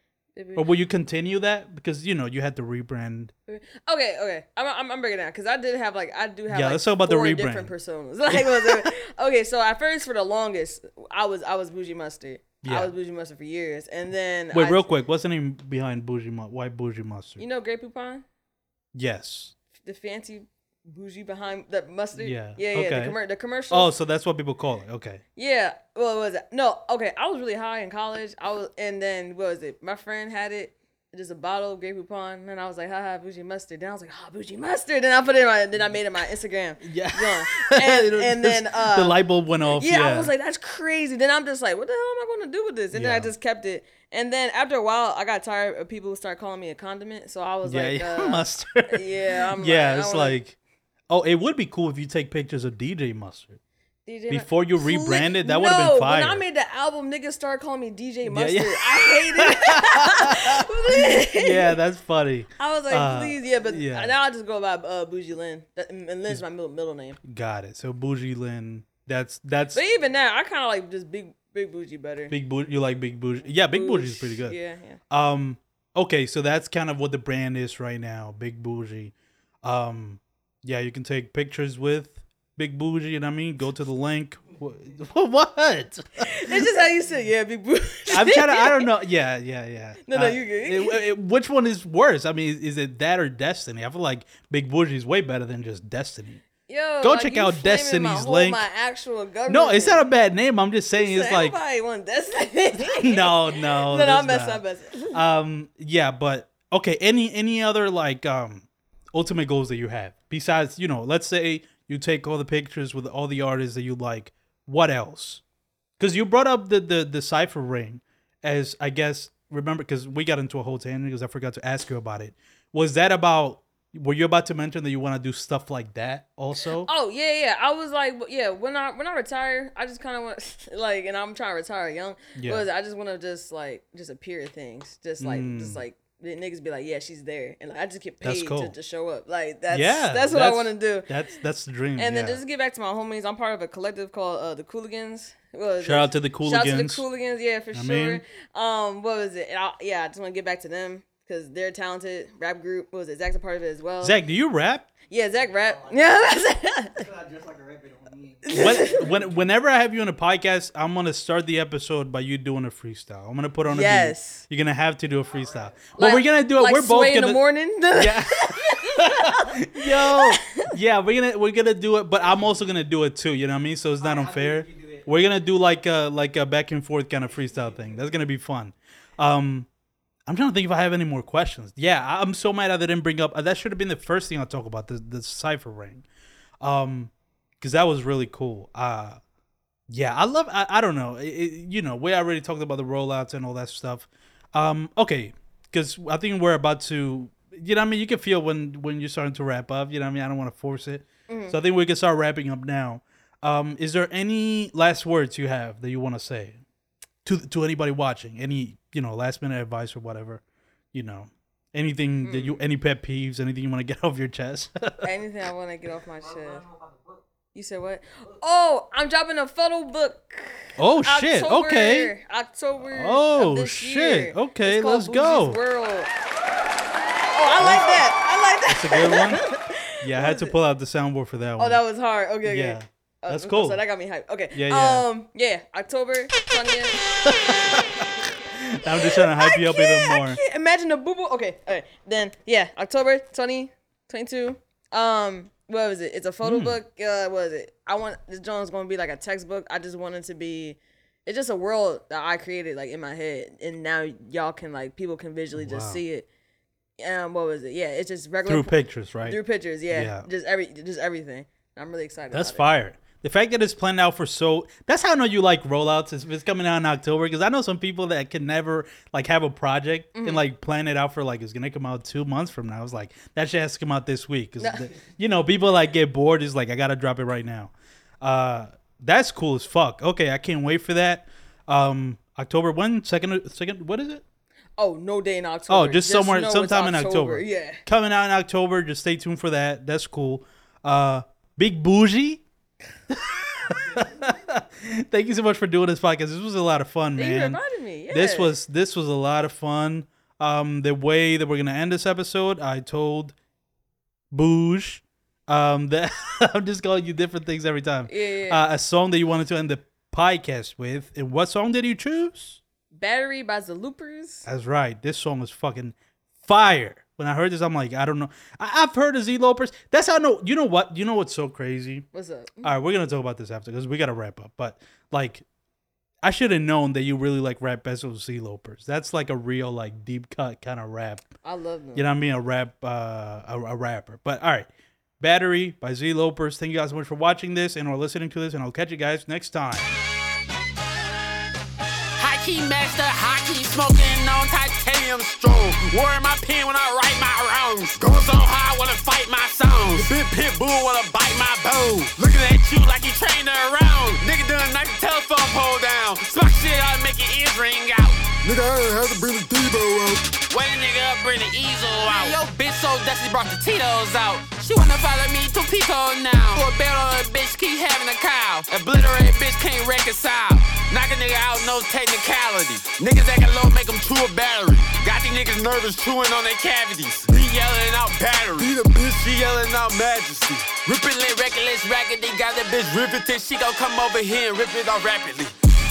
or will you continue that because you know you had to rebrand Okay, okay. I'm I'm, I'm breaking down because I did have like I do have Yeah, like let's talk about the rebrand. different personas. Like, it- okay, so at first for the longest, I was I was bougie mustard. Yeah. I was bougie mustard for years, and then Wait, I- real quick, what's the name behind bougie mu- white bougie mustard? You know, Grey Poupon, yes. the fancy bougie behind that mustard. Yeah, yeah, yeah. okay. The, commer- the commercial. Oh, so that's what people call it. Okay. Yeah. Well, what was it? No. Okay. I was really high in college. I was, and then what was it? My friend had it. Just a bottle of Grey Poupon, and I was like, haha, bougie mustard. Then I was like, ha, bougie mustard. Then I put it in my, then I made it my Instagram. Yeah. And, and then, uh, the light bulb went off. yeah, Yeah, I was like, that's crazy. Then I'm just like, what the hell am I going to do with this? And then I just kept it. And then after a while, I got tired of people who start calling me a condiment. So I was yeah, like, yeah, uh, mustard. yeah, I'm yeah, like, it's like, oh, it would be cool if you take pictures of DJ Mustard. DJ Before you rebranded, that would've been No, fire. When I made the album, niggas started calling me DJ Mustard. yeah. I hate it. yeah, that's funny. I was like, Uh, please, yeah, but yeah. now I just go by uh, Boujee Lynn. That, and Lynn's my middle, middle name. Got it. So boujee Lynn. That's that's But even now, I kind of like just big, big Boujee better. big boujee. You like big boujee? Yeah, big boujee is pretty good. Yeah, yeah. Um. Okay, so that's kind of what the brand is right now, Big Boujee. Um. Yeah, you can take pictures with Big Boujee, and I mean, go to the link. What? what? It's just how you say, yeah, big Boujee. I'm trying to. I don't know. Yeah, yeah, yeah. No, no, Uh, you good. it- it- which one is worse? I mean, is it that or Destiny? I feel like Big Boujee is way better than just Destiny. Yo, Go like, check out Destiny's my whole- link. My actual government. No, it's not a bad name. I'm just saying it's like Everybody want Destiny. no, no. no, no, I'm that's messing. I'm messing. Um, yeah, but okay. Any any other like um ultimate goals that you have besides you know, let's say you take all the pictures with all the artists that you like. What else? Because you brought up the the the cipher ring as I guess remember because we got into a whole tangent because I forgot to ask you about it. Was that about? Were you about to mention that you want to do stuff like that also? Oh yeah, yeah. I was like, yeah. When I when I retire, I just kind of want like, and I'm trying to retire young. Yeah. I just want to just like just appear things, just like Mm. just like the niggas be like, yeah, she's there, and like, I just get That's paid cool. to, to show up. Like that's yeah, that's what I want to do. That's that's the dream. And then just to get back to my homies, I'm part of a collective called uh, the Cooligans. Shout out to the Cooligans. Shout out to the Cooligans. Yeah, for I sure. mean- um, what was it? I, yeah, I just want to get back to them because they're talented rap group. What was it? Zach's a part of it as well. Zach, do you rap? Yeah, Zach rap. Yeah, that's it. Like a rapper when, when, whenever I have you on a podcast, I'm gonna start the episode by you doing a freestyle. I'm gonna put on a Yes. beat. You're gonna have to do a freestyle. but Like- we're gonna do it. Like we're both Sway gonna. in the morning. Yeah. Yo, yeah, we're gonna we're gonna do it, but I'm also gonna do it too. You know what I mean? So it's not unfair. We're gonna do like a like a back and forth kind of freestyle thing. That's gonna be fun. Um, I'm trying to think if I have any more questions. Yeah, I'm so mad I didn't bring up. That should have been the first thing I talk about the the cipher ring, um, because that was really cool. Uh, yeah, I love. I, I don't know. It, you know, we already talked about the rollouts and all that stuff. Um, okay, because I think we're about to. You know, what I mean, you can feel when when you're starting to wrap up. You know, what I mean, I don't want to force it. So I think we can start wrapping up now. Um, is there any last words you have that you want to say to to anybody watching? Any you know last minute advice or whatever? You know, anything that you any pet peeves, anything you want to get off your chest? Anything I want to get off my chest. You said what? Oh, I'm dropping a photo book. oh shit! Okay. October. Oh, of this shit. year. Okay, It's let's go. World. Oh, I like that. I like that. That's a good one. Yeah, I had to pull out the soundboard for that one. Oh, that was hard. Okay, okay. yeah. Uh, That's cool. So that got me hyped. Okay. Yeah, yeah. Um, yeah, October 20th. I'm just trying to hype you up even I more. can't imagine the boo boo. Okay, okay. Then yeah, October 2022. Um, what was it? It's a photo Hmm. book. Uh, what was it? I want this joint's gonna be like a textbook. I just wanted to be. It's just a world that I created like in my head, and now y'all can like people can visually just Wow. see it. Um, what was it? Yeah, it's just regular Through pictures, right? through pictures. Yeah, Yeah. just every just everything. I'm really excited. That's about fire. The fact that it's planned out for so that's how I know you like rollouts. Is it's coming out in October because I know some people that can never like have a project Mm-hmm. and like plan it out for like it's gonna come out two months from now. It's like that shit has to come out this week because you know people like get bored. Is like I gotta drop it right now. Uh, that's cool as fuck. Okay, I can't wait for that. Um, October when second second what is it? Oh, no day in October. Oh, just, somewhere, know it's sometime in October. Yeah. coming out in October. Just stay tuned for that. That's cool. Uh, Big Boujee. Thank you so much for doing this podcast. This was a lot of fun, Thank you man. me. Yeah. This was this was a lot of fun. Um, the way that we're gonna end this episode, I told Bouj um, that I'm just calling you different things every time. Yeah, yeah. Uh, a song that you wanted to end the podcast with, and what song did you choose? Battery by ZelooperZ. That's right. This song is fucking fire. When I heard this, I'm like, I don't know. I- I've heard of ZelooperZ. That's how I know. You know what? You know what's so crazy? What's up? All right, we're gonna talk about this after because we gotta wrap up. But like, I should have known that you really like rap best with ZelooperZ. That's like a real like deep cut kind of rap. I love them. You know what I mean? A rap, uh, a, a rapper. But all right, Battery by ZelooperZ. Thank you guys so much for watching this and or listening to this, and I'll catch you guys next time. High key master, high key smoking on titanium strong. Wearing my pen when I write my wrongs. Going so high, wanna fight my songs. Big pit bull wanna bite my bone. Looking at you like you trained around. Nigga done knock the telephone pole down. Spark shit out, make your ears ring out. Nigga, I ain't have to bring the Debo out. Wait a nigga up, bring the easel out. Yo, bitch so dusty, brought the Tito's out. She wanna follow me to Pico now. For a bet a bitch, keep having a cow. Obliterate bitch, can't reconcile. Knock a nigga out, no technicality. Niggas that acting low, make them chew a battery. Got these niggas nervous, chewing on their cavities. He yelling out battery. Beat a bitch. She yelling out majesty. Rippin' lit, reckless, raggedy. Got that bitch riveted. She gon' come over here and rip it off rapidly.